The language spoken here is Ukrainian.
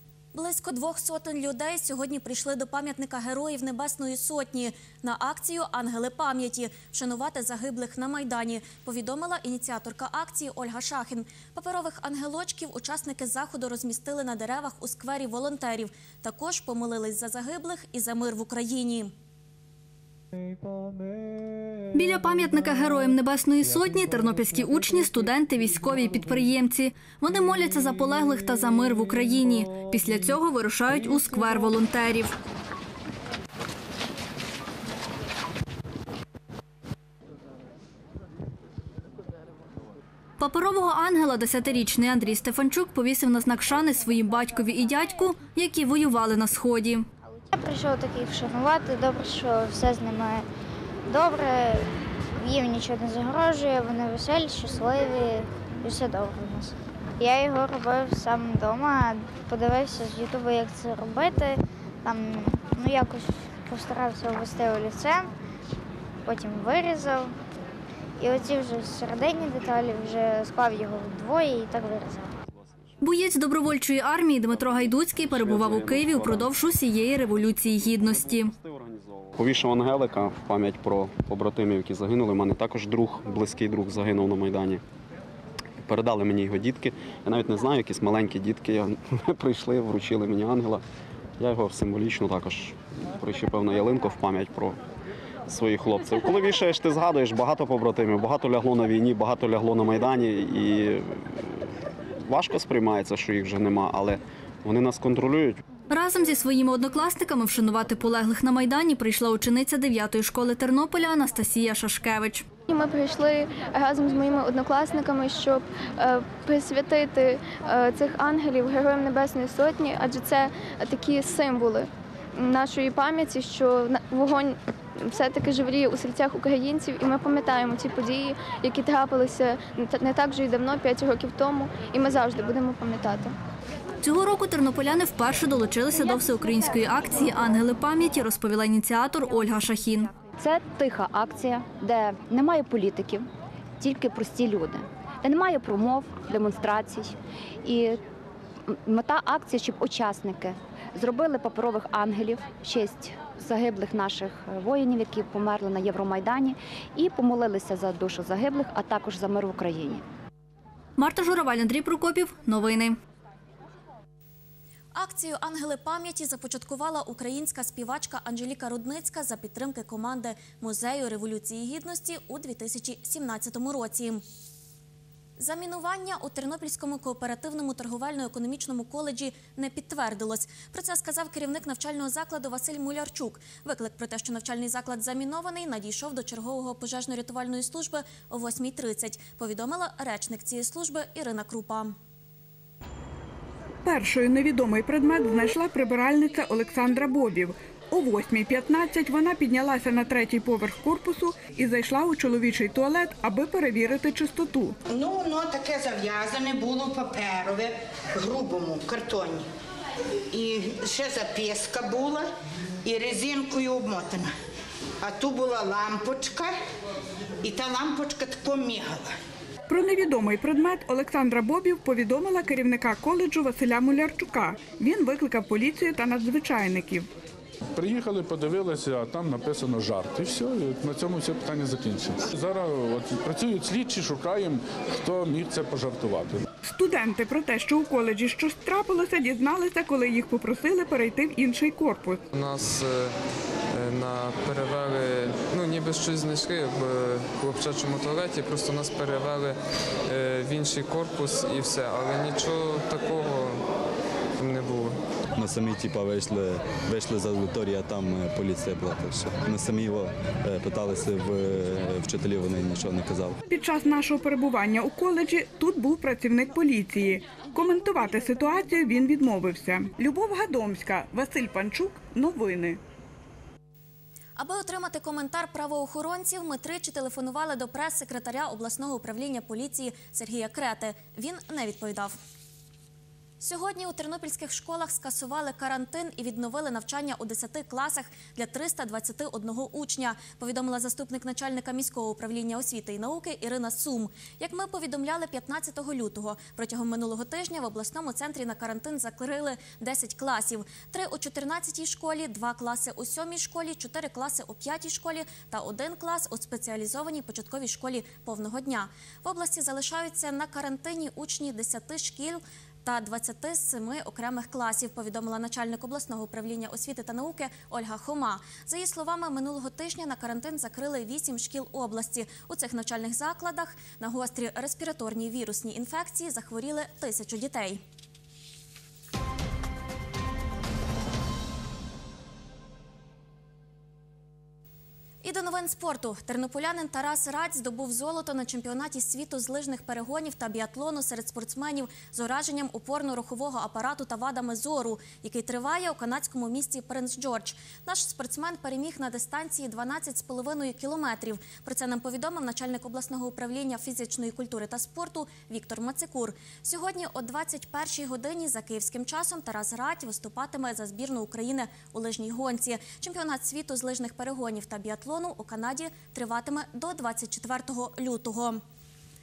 Близько двох сотень людей сьогодні прийшли до пам'ятника Героїв Небесної Сотні на акцію Ангели пам'яті вшанувати загиблих на майдані. Повідомила ініціаторка акції Ольга Шахін. Паперових ангелочків учасники заходу розмістили на деревах у сквері волонтерів. Також помолились за загиблих і за мир в Україні. Біля пам'ятника Героям Небесної Сотні тернопільські учні, студенти, військові і підприємці. Вони моляться за полеглих та за мир в Україні. Після цього вирушають у сквер волонтерів. Паперового ангела десятирічний Андрій Стефанчук повісив на знак шани своїм батькові і дядьку, які воювали на сході. Прийшов такий вшанувати. Добре, що все з ними добре, їм нічого не загрожує, вони веселі, щасливі і все добре у нас. Я його робив сам вдома, подивився з Ютубу, як це робити. Там ну якось постарався ввести олівцем, потім вирізав. І оці вже середині деталі вже склав його вдвоє і так вирізав. Боєць добровольчої армії Дмитро Гайдуцький перебував у Києві впродовж усієї революції гідності. Повішав Ангелика в пам'ять про побратимів, які загинули. У мене також друг, близький друг загинув на Майдані. Передали мені його дітки. Я навіть не знаю, якісь маленькі дітки. Прийшли, вручили мені ангела. Я його символічно також прищепив на ялинку в пам'ять про своїх хлопців. Коли вішаєш, ти згадуєш багато побратимів, багато лягло на війні, багато лягло на Майдані. І важко сприймається, що їх вже нема, але вони нас контролюють. Разом зі своїми однокласниками вшанувати полеглих на Майдані прийшла учениця 9-ї школи Тернополя Анастасія Шашкевич. Ми прийшли разом з моїми однокласниками, щоб е, присвятити е, цих ангелів Героям Небесної Сотні, адже це такі символи нашої пам'яті, що на- вогонь все-таки живріє у серцях українців, і ми пам'ятаємо ці події, які трапилися не та- не так вже й давно, 5 років тому, і ми завжди будемо пам'ятати. Цього року тернополяни вперше долучилися до всеукраїнської акції Ангели пам'яті, розповіла ініціатор Ольга Шахін. Це тиха акція, де немає політиків, тільки прості люди, де немає промов, демонстрацій. І мета акції, щоб учасники зробили паперових ангелів в честь загиблих наших воїнів, які померли на Євромайдані, і помолилися за душу загиблих, а також за мир в Україні. Марта Жураваль, Андрій Прокопів. Новини. Акцію Ангели пам'яті започаткувала українська співачка Анжеліка Рудницька за підтримки команди музею революції гідності у 2017 році. Замінування у Тернопільському кооперативному торговельно-економічному коледжі не підтвердилось. Про це сказав керівник навчального закладу Василь Мулярчук. Виклик про те, що навчальний заклад замінований, надійшов до чергового пожежно-рятувальної служби о 8.30, повідомила речник цієї служби Ірина Крупа. Першою невідомий предмет знайшла прибиральниця Олександра Бобів. О 8.15 вона піднялася на третій поверх корпусу і зайшла у чоловічий туалет, аби перевірити чистоту. Ну, воно таке зав'язане було паперове, грубому картоні. І ще записка була і резинкою обмотана. А тут була лампочка, і та лампочка тако мігала. Про невідомий предмет Олександра Бобів повідомила керівника коледжу Василя Мулярчука. Він викликав поліцію та надзвичайників. Приїхали, подивилися, а там написано жарт. І все, і на цьому все питання закінчилось. Зараз от, працюють слідчі, шукаємо, хто міг це пожартувати. Студенти про те, що у коледжі щось трапилося, дізналися, коли їх попросили перейти в інший корпус. У нас е, е, на перевели, ну ніби щось знайшли в е, хлопчачому туалеті, просто нас перевели в інший корпус і все, але нічого такого не було. Ми самі типа, вийшли, вийшли з аудиторії, а там е, поліція була. Так що ми самі його е, питалися в е, вчителів, вони нічого не казали. Під час нашого перебування у коледжі тут був працівник поліції. Коментувати ситуацію він відмовився. Любов Гадомська, Василь Панчук. Новини. Аби отримати коментар правоохоронців, ми тричі телефонували до прес-секретаря обласного управління поліції Сергія Крети. Він не відповідав. Сьогодні у тернопільських школах скасували карантин і відновили навчання у 10 класах для 321 учня, повідомила заступник начальника міського управління освіти і науки Ірина Сум. Як ми повідомляли 15 лютого, протягом минулого тижня в обласному центрі на карантин закрили 10 класів: 3 у 14 школі, 2 класи у 7 школі, 4 класи у 5 школі та 1 клас у спеціалізованій початковій школі повного дня. В області залишаються на карантині учні 10 шкіл та 27 окремих класів, повідомила начальник обласного управління освіти та науки Ольга Хома. За її словами, минулого тижня на карантин закрили 8 шкіл області. У цих навчальних закладах на гострі респіраторні вірусні інфекції захворіли тисячу дітей. І до новин спорту. Тернополянин Тарас Радь здобув золото на чемпіонаті світу з лижних перегонів та біатлону серед спортсменів з ураженням опорно-рухового апарату та вадами зору, який триває у канадському місті Принц Джордж. Наш спортсмен переміг на дистанції 12,5 кілометрів. Про це нам повідомив начальник обласного управління фізичної культури та спорту Віктор Мацикур. Сьогодні о 21-й годині за київським часом Тарас Радь виступатиме за збірну України у лижній гонці. Чемпіонат світу з лижних перегонів та біатлону у Канаді триватиме до 24 лютого.